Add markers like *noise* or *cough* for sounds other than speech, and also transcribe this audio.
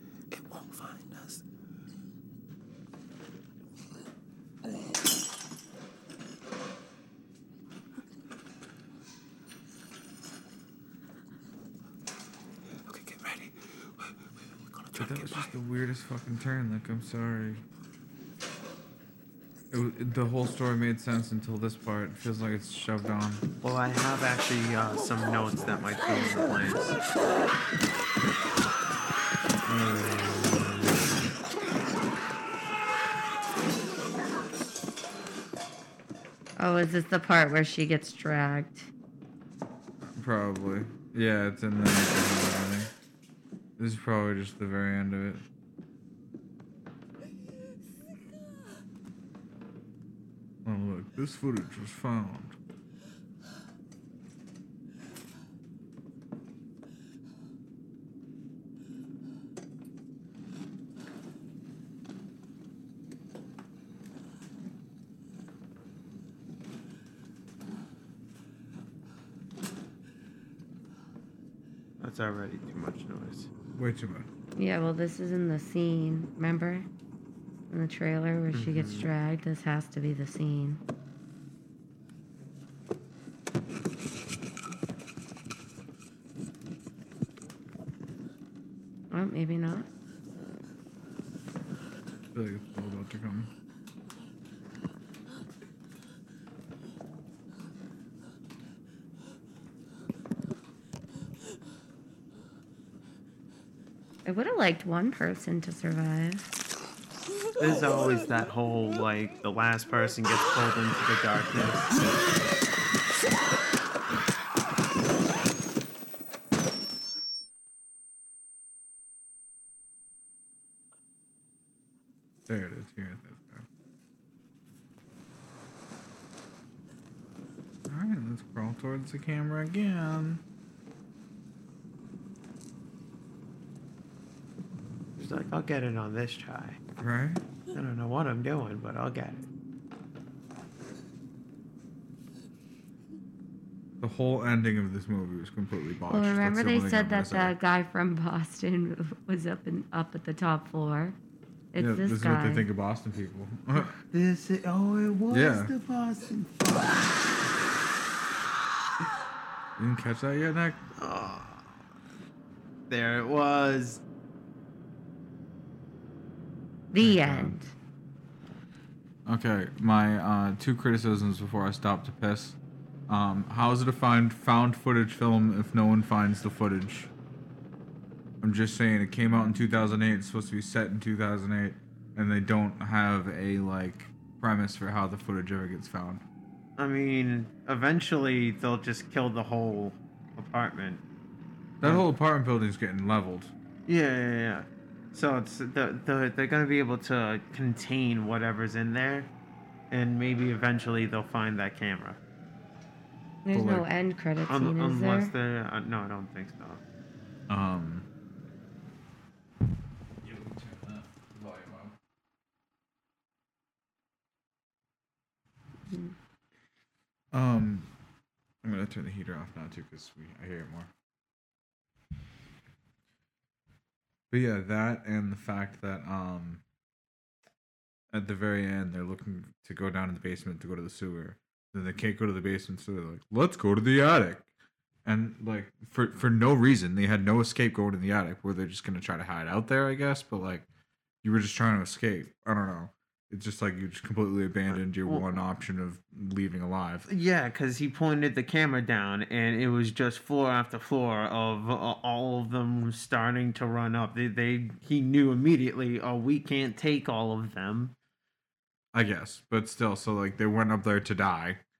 it won't find us. But that was just the weirdest fucking turn. Like, I'm sorry. It, wa- it- the whole story made sense until this part. It feels like it's shoved on. Well, I have actually uh, some notes that might fill in the blanks. Oh, is this the part where she gets dragged? Probably. Yeah, it's in the. I think. This is probably just the very end of it. Oh, look. This footage was found. That's already too much noise. Way too much. Yeah, well, this is in the scene. Remember? In the trailer where she gets Mm-hmm. Mhm. dragged. This has to be the scene. Well, maybe not. I feel like it's all about to come. I would have liked one person to survive. There's always that whole like the last person gets pulled into the darkness. There it is. Here it is. All right, let's crawl towards the camera again. She's like, I'll get it on this try. Right? I don't know what I'm doing, but I'll get it. The whole ending of this movie was completely botched. Well, Oh, That's remember the they only thing I'm said gonna that say. the guy from Boston *laughs* was up and up at the top floor. It's yeah, this, is guy. what they think of Boston people. This i- oh, it was Uh, Yeah. the Boston. You didn't catch that yet, Nick? Ah. There it was. The end. uh, Okay, my uh, two criticisms before I stop to piss. Um, how is it a find found footage film if no one finds the footage? I'm just saying it came out in 2008. It's supposed to be set in 2008, and they don't have a like premise for how the footage ever gets found. I mean, eventually they'll just kill the whole apartment. That whole apartment building's getting leveled. Yeah, yeah, yeah. So it's the, the they're gonna be able to contain whatever's in there, and maybe eventually they'll find that camera. There's But, no like, end credit un- scene, is unless there? there? Uh, no, I don't think so. Um. Um, I'm gonna turn the heater off now too, cause we I hear it more. But yeah, that and the fact that um, at the very end they're looking to go down in the basement to go to the sewer. Then they can't go to the basement, so they're like, "Let's go to the attic," and like for for no reason they had no escape going to the attic. Were they just gonna try to hide out there? I guess, but like you were just trying to escape. I don't know. It's just like you just completely abandoned your Well- one option of leaving alive. Yeah, because he pointed the camera down, and it was just floor after floor of uh, all of them starting to run up. They, they he knew immediately. Oh, we can't take all of them. I guess, but still, so like they went up there to die,